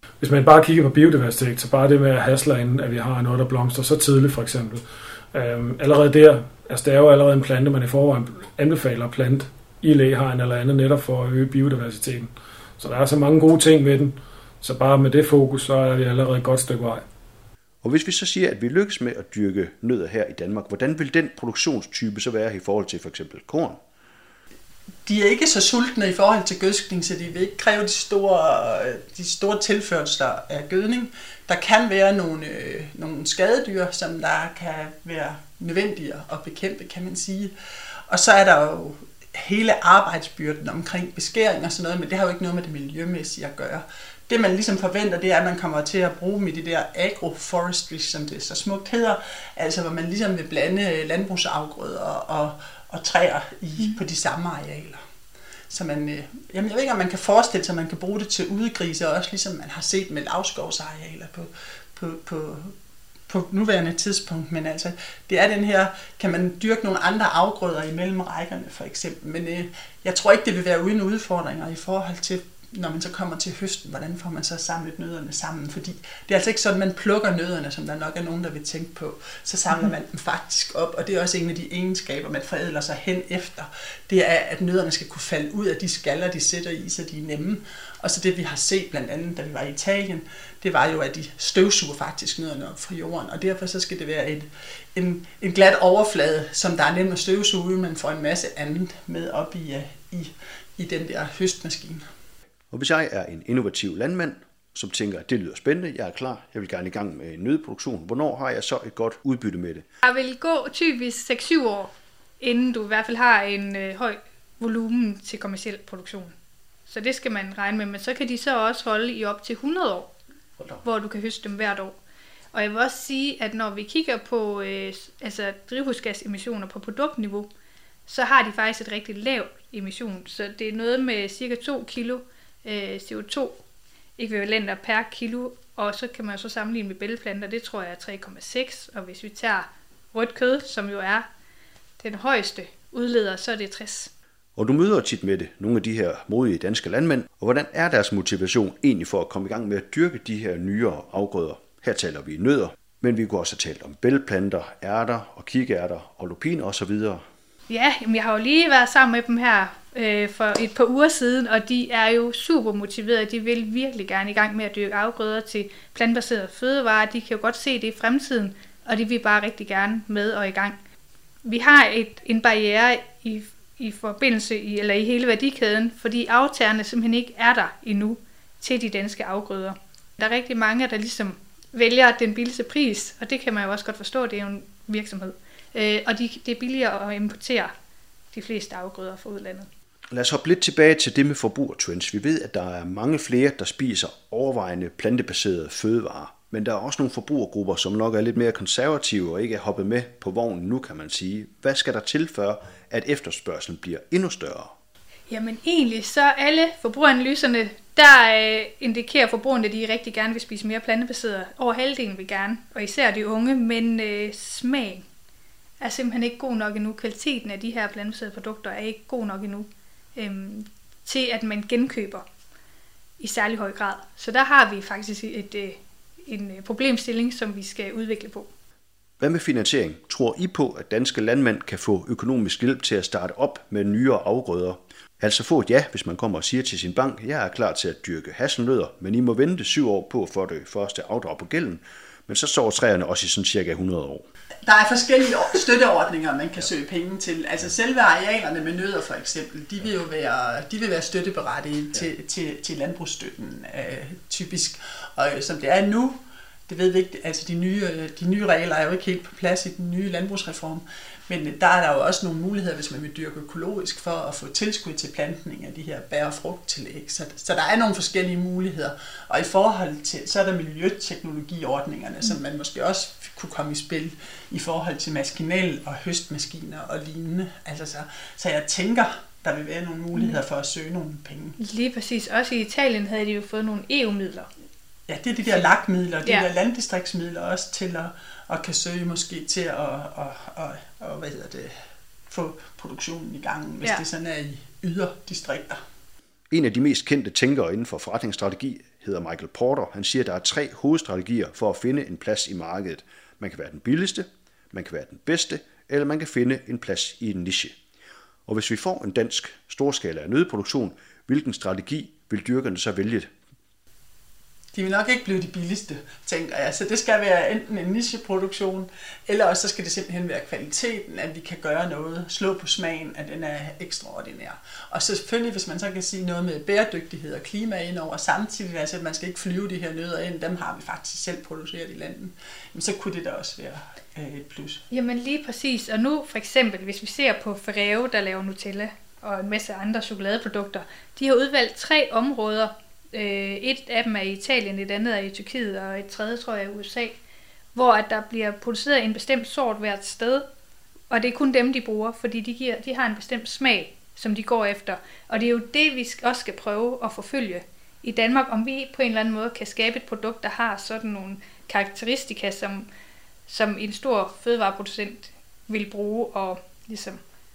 Hvis man bare kigger på biodiversitet, så bare det med at hasle inden, at vi har noget, der blomster så tidligt for eksempel. Øhm, allerede der, altså det er jo allerede en plante, man i forvejen anbefaler at plante i læhegn eller andet, netop for at øge biodiversiteten. Så der er så mange gode ting med den, så bare med det fokus, så er vi allerede et godt stykke vej. Og hvis vi så siger, at vi lykkes med at dyrke nødder her i Danmark, hvordan vil den produktionstype så være i forhold til for eksempel korn? De er ikke så sultne i forhold til gødskning, så de vil ikke kræve de store, de store tilførsler af gødning. Der kan være nogle, øh, nogle skadedyr, som der kan være nødvendige at bekæmpe, kan man sige. Og så er der jo hele arbejdsbyrden omkring beskæring og sådan noget, men det har jo ikke noget med det miljømæssige at gøre. Det man ligesom forventer, det er, at man kommer til at bruge med de det der agroforestry, som det så smukt hedder, altså hvor man ligesom vil blande landbrugsafgrøder og, og træer i, på de samme arealer. Så man, øh, jamen jeg ved ikke, om man kan forestille sig, at man kan bruge det til udegrise, også ligesom man har set med lavskovsarealer på, på, på, på nuværende tidspunkt, men altså, det er den her, kan man dyrke nogle andre afgrøder imellem rækkerne for eksempel, men øh, jeg tror ikke, det vil være uden udfordringer i forhold til når man så kommer til høsten, hvordan får man så samlet nødderne sammen? Fordi det er altså ikke sådan, man plukker nødderne, som der nok er nogen, der vil tænke på. Så samler man dem faktisk op, og det er også en af de egenskaber, man forædler sig hen efter. Det er, at nødderne skal kunne falde ud af de skaller, de sætter i, så de er nemme. Og så det, vi har set blandt andet, da vi var i Italien, det var jo, at de støvsuger faktisk nødderne op fra jorden, og derfor så skal det være et, en, en glat overflade, som der er nemt at støvsuge, men får en masse andet med op i, i, i den der høstmaskine. Og hvis jeg er en innovativ landmand, som tænker, at det lyder spændende, jeg er klar, jeg vil gerne i gang med en nødproduktion, hvornår har jeg så et godt udbytte med det? Der vil gå typisk 6-7 år, inden du i hvert fald har en øh, høj volumen til kommersiel produktion. Så det skal man regne med, men så kan de så også holde i op til 100 år, hvor du kan høste dem hvert år. Og jeg vil også sige, at når vi kigger på øh, altså drivhusgasemissioner på produktniveau, så har de faktisk et rigtig lavt emission. Så det er noget med cirka 2 kilo øh, CO2 ekvivalenter per kilo, og så kan man så sammenligne med bælgeplanter, det tror jeg er 3,6, og hvis vi tager rødt kød, som jo er den højeste udleder, så er det 60. Og du møder tit med det, nogle af de her modige danske landmænd, og hvordan er deres motivation egentlig for at komme i gang med at dyrke de her nyere afgrøder? Her taler vi nødder, men vi kunne også have talt om bælgplanter, ærter og kikærter og lupin osv. Ja, jamen jeg har jo lige været sammen med dem her øh, for et par uger siden, og de er jo super motiverede. De vil virkelig gerne i gang med at dyrke afgrøder til plantbaserede fødevarer. De kan jo godt se det i fremtiden, og de vil bare rigtig gerne med og i gang. Vi har et, en barriere i, i forbindelse i, eller i hele værdikæden, fordi aftagerne simpelthen ikke er der endnu til de danske afgrøder. Der er rigtig mange, der ligesom vælger den billigste pris, og det kan man jo også godt forstå, det er jo en virksomhed. Øh, og de, det er billigere at importere de fleste afgrøder fra udlandet. Lad os hoppe lidt tilbage til det med forbrugertrends. Vi ved, at der er mange flere, der spiser overvejende plantebaserede fødevarer. Men der er også nogle forbrugergrupper, som nok er lidt mere konservative og ikke er hoppet med på vognen nu, kan man sige. Hvad skal der til for, at efterspørgselen bliver endnu større? Jamen egentlig, så alle forbrugeranalyserne, der øh, indikerer forbrugerne, at de rigtig gerne vil spise mere plantebaseret. Over halvdelen vil gerne, og især de unge, men øh, smag er simpelthen ikke god nok endnu. Kvaliteten af de her blandede produkter er ikke god nok endnu øhm, til, at man genkøber i særlig høj grad. Så der har vi faktisk et, øh, en øh, problemstilling, som vi skal udvikle på. Hvad med finansiering? Tror I på, at danske landmænd kan få økonomisk hjælp til at starte op med nyere afgrøder? Altså få et ja, hvis man kommer og siger til sin bank, jeg er klar til at dyrke hasselnødder, men I må vente syv år på for det første afdrag på gælden, men så står træerne også i sådan cirka 100 år. Der er forskellige støtteordninger, man kan søge penge til. Altså selve arealerne med nødder for eksempel, de vil jo være, de vil være støtteberettigede ja. til, til, til landbrugsstøtten øh, typisk. Og øh, som det er nu, det ved vi ikke, altså de nye, de nye regler er jo ikke helt på plads i den nye landbrugsreform, men der er der jo også nogle muligheder, hvis man vil dyrke økologisk, for at få tilskud til plantning af de her bær- og frugttillæg. Så, så der er nogle forskellige muligheder. Og i forhold til, så er der miljøteknologiordningerne, mm. som man måske også kunne komme i spil i forhold til maskinel- og høstmaskiner og lignende. Altså så, så jeg tænker, der vil være nogle muligheder mm. for at søge nogle penge. Lige præcis. Også i Italien havde de jo fået nogle EU-midler. Ja, det er de der lagmidler, de ja. der landdistriktsmidler også til at, at kan søge måske til at, at, at, at, at hvad hedder det, få produktionen i gang, hvis ja. det sådan er i yderdistrikter. En af de mest kendte tænkere inden for forretningsstrategi hedder Michael Porter. Han siger, at der er tre hovedstrategier for at finde en plads i markedet. Man kan være den billigste, man kan være den bedste, eller man kan finde en plads i en niche. Og hvis vi får en dansk storskala af nødproduktion, hvilken strategi vil dyrkerne så vælge de vil nok ikke blive de billigste, tænker jeg. Så det skal være enten en nicheproduktion, eller også så skal det simpelthen være kvaliteten, at vi kan gøre noget, slå på smagen, at den er ekstraordinær. Og så selvfølgelig, hvis man så kan sige noget med bæredygtighed og klima ind over samtidig, altså at man skal ikke flyve de her nødder ind, dem har vi faktisk selv produceret i landet, så kunne det da også være øh, et plus. Jamen lige præcis. Og nu for eksempel, hvis vi ser på Ferrero, der laver Nutella, og en masse andre chokoladeprodukter, de har udvalgt tre områder, Øh, et af dem er i Italien, et andet er i Tyrkiet, og et tredje tror jeg er i USA, hvor at der bliver produceret en bestemt sort hvert sted, og det er kun dem, de bruger, fordi de, giver, de har en bestemt smag, som de går efter. Og det er jo det, vi også skal prøve at forfølge i Danmark, om vi på en eller anden måde kan skabe et produkt, der har sådan nogle karakteristika, som, som en stor fødevareproducent vil bruge og ligesom